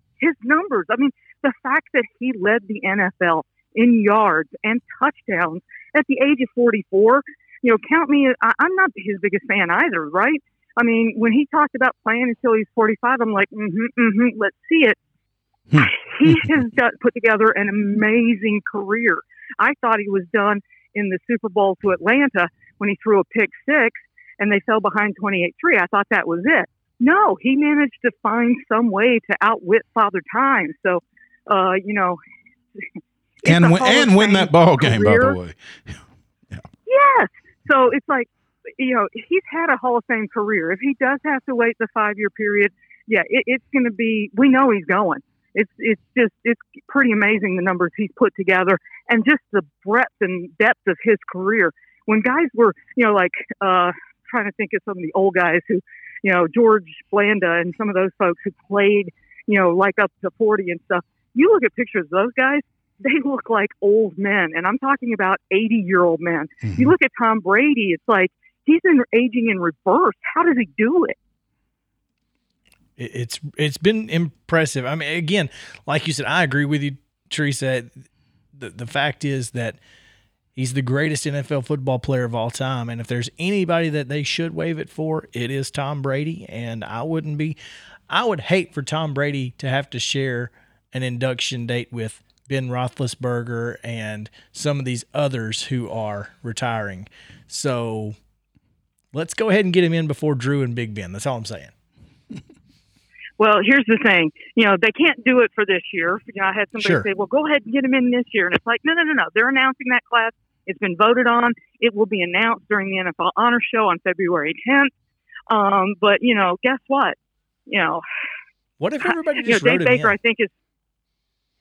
his numbers, I mean, the fact that he led the NFL in yards and touchdowns at the age of 44, you know, count me, I, I'm not his biggest fan either, right? I mean, when he talked about playing until he's 45, I'm like, mm-hmm, mm-hmm, let's see it. Hmm. he has got, put together an amazing career. I thought he was done in the Super Bowl to Atlanta when he threw a pick six and they fell behind 28 3. I thought that was it. No, he managed to find some way to outwit Father Time. So, uh, you know, And win, and win that ball game, by the way. Yes. So it's like, you know, he's had a Hall of Fame career. If he does have to wait the five year period, yeah, it, it's going to be, we know he's going. It's it's just it's pretty amazing the numbers he's put together and just the breadth and depth of his career. When guys were, you know, like uh, trying to think of some of the old guys who, you know, George Blanda and some of those folks who played, you know, like up to 40 and stuff. You look at pictures of those guys, they look like old men. And I'm talking about 80 year old men. Mm-hmm. You look at Tom Brady, it's like he's in aging in reverse. How does he do it? It's it's been impressive. I mean, again, like you said, I agree with you, Teresa. The the fact is that he's the greatest NFL football player of all time, and if there's anybody that they should waive it for, it is Tom Brady. And I wouldn't be, I would hate for Tom Brady to have to share an induction date with Ben Roethlisberger and some of these others who are retiring. So let's go ahead and get him in before Drew and Big Ben. That's all I'm saying. Well, here's the thing. You know, they can't do it for this year. You know, I had somebody Sure. say, "Well, go ahead and get him in this year," and it's like, no, no, no, no. They're announcing that class. It's been voted on. It will be announced during the NFL Honor Show on February 10th. Um, but you know, guess what? You know, What if everybody just you know, Dave Baker, in? I think is.